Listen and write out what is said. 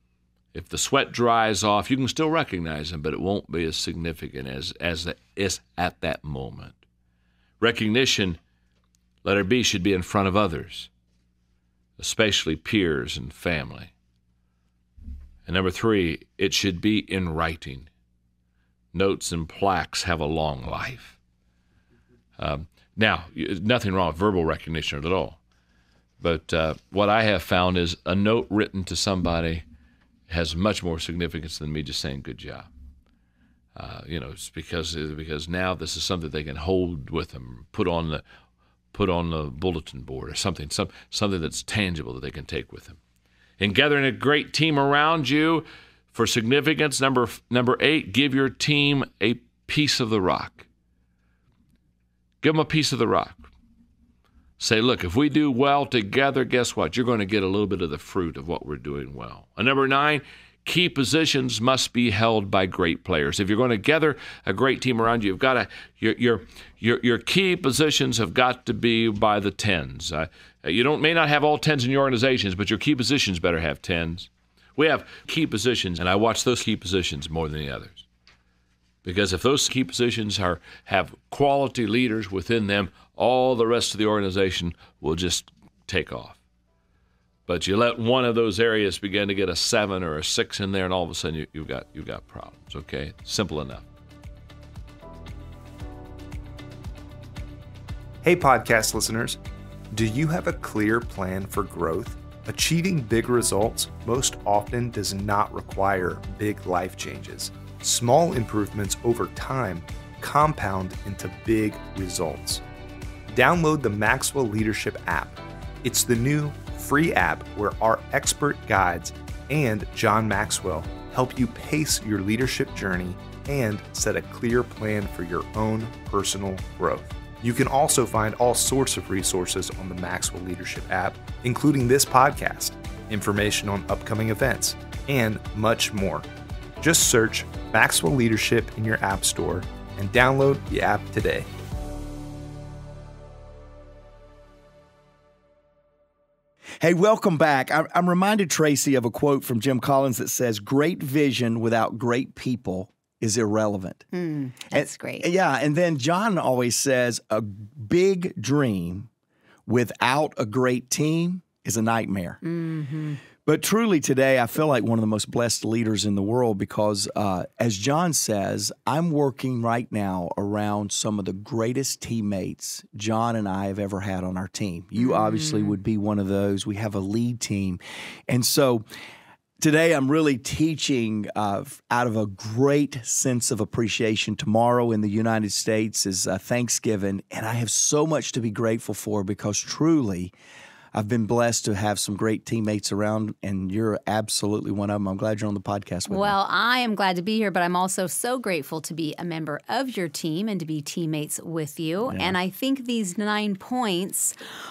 If the sweat dries off, you can still recognize them, but it won't be as significant as as it is at that moment. Recognition, letter B, should be in front of others, especially peers and family. And number three, it should be in writing. Notes and plaques have a long life. Um, now, nothing wrong with verbal recognition at all. But uh, what I have found is a note written to somebody has much more significance than me just saying good job. Uh, you know, it's because because now this is something they can hold with them, put on the put on the bulletin board or something, some something that's tangible that they can take with them. In gathering a great team around you for significance, number number eight, give your team a piece of the rock. Give them a piece of the rock say, look, if we do well together, guess what? You're going to get a little bit of the fruit of what we're doing well. And number nine, key positions must be held by great players. If you're going to gather a great team around you, you've got to your your your, your key positions have got to be by the tens. Uh, you don't may not have all tens in your organizations, but your key positions better have tens. We have key positions, and I watch those key positions more than the others. Because if those key positions are have quality leaders within them, all the rest of the organization will just take off. But you let one of those areas begin to get a seven or a six in there, and all of a sudden you, have got you've got problems. Okay, simple enough. Hey, podcast listeners, do you have a clear plan for growth? Achieving big results most often does not require big life changes. Small improvements over time compound into big results. Download the Maxwell Leadership app. It's the new free app where our expert guides and John Maxwell help you pace your leadership journey and set a clear plan for your own personal growth. You can also find all sorts of resources on the Maxwell Leadership app, including this podcast, information on upcoming events, and much more. Just search Maxwell Leadership in your App Store and download the app today. Hey, welcome back. I'm reminded, Traci, of a quote from Jim Collins that says, Great vision without great people is irrelevant. Hmm, that's great. Yeah, and then John always says a big dream without a great team is a nightmare. Mm-hmm. But truly, today, I feel like one of the most blessed leaders in the world because, uh, as John says, I'm working right now around some of the greatest teammates John and I have ever had on our team. You obviously would be one of those. We have a lead team. And so, Today, I'm really teaching uh, out of a great sense of appreciation. Tomorrow in the United States is uh, Thanksgiving, and I have so much to be grateful for because truly, I've been blessed to have some great teammates around, and you're absolutely one of them. I'm glad you're on the podcast with me. Well, I am glad to be here, but I'm also so grateful to be a member of your team and to be teammates with you. And I think these nine points